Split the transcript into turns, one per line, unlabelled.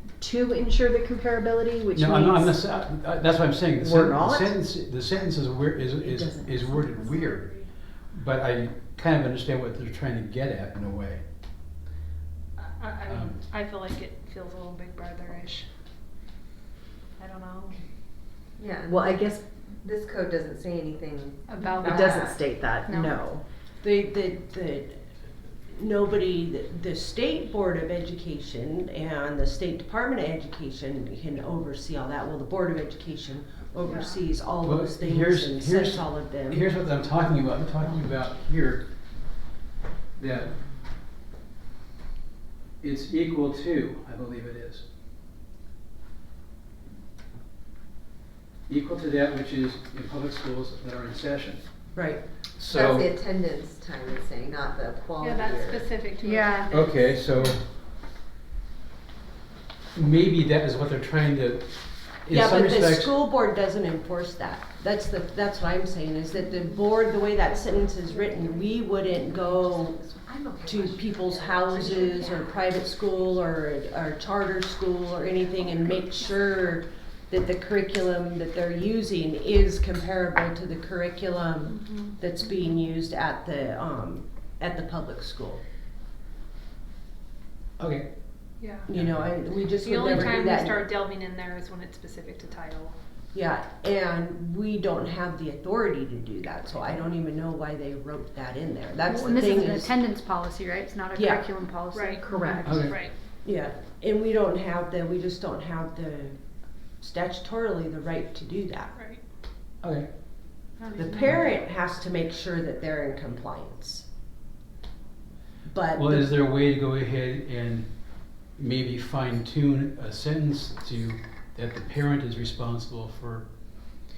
to ensure the comparability, which
No,
means
I'm not, I'm not, sa- I- that's what I'm saying, the
We're
sen- the
not?
sentence, the sentence is weir, is, is,
doesn't
is
make
worded weird. But I kind of understand what they're trying to get at in a way.
I, I,
Um,
I feel like it feels a little big brotherish. I don't know
Yeah.
well, I guess
This code doesn't say anything.
about
it
that.
doesn't state that.
No.
No.
The, the, the, nobody, the- the State Board of Education and the State Department of Education can oversee all that. Well, the Board of Education oversees all
Well,
those things
here's-
and
here's-
sets all of them.
Here's what I'm talking about, I'm talking about here, that it's equal to, I believe it is. Equal to that which is in public schools that are in session,
Right,
so.
That's the attendance time it's saying, not the quality.
Yeah, that's
or-
specific to.
Yeah.
attendance.
Okay, so maybe that is what they're trying to, in
yeah,
some
but the
respects.
school board doesn't enforce that. That's the, that's what I'm saying, is that the board, the way that sentence is written, we wouldn't go
I'm okay
to
with it.
people's houses or private school or, or charter school or anything and make sure that the curriculum that they're using is comparable to the curriculum
Mhm.
that's being used at the, um, at the public school.
Okay,
Yeah.
You know, and we just
The
would
only
never do
time we
that.
start delving in there is when it's specific to title.
Yeah, and we don't have the authority to do that, so I don't even know why they wrote that in there. That's
Well,
the
and this
thing
is an
is-
attendance policy, right? It's not a
Yeah.
curriculum policy.
Right.
Correct.
Okay.
Right.
Yeah, and we don't have the, we just don't have the statutorily the right to do that.
Right.
okay.
I don't
The
even know.
parent has to make sure that they're in compliance. But,
Well, is there a way to go ahead and maybe fine tune a sentence to, that the parent is responsible for?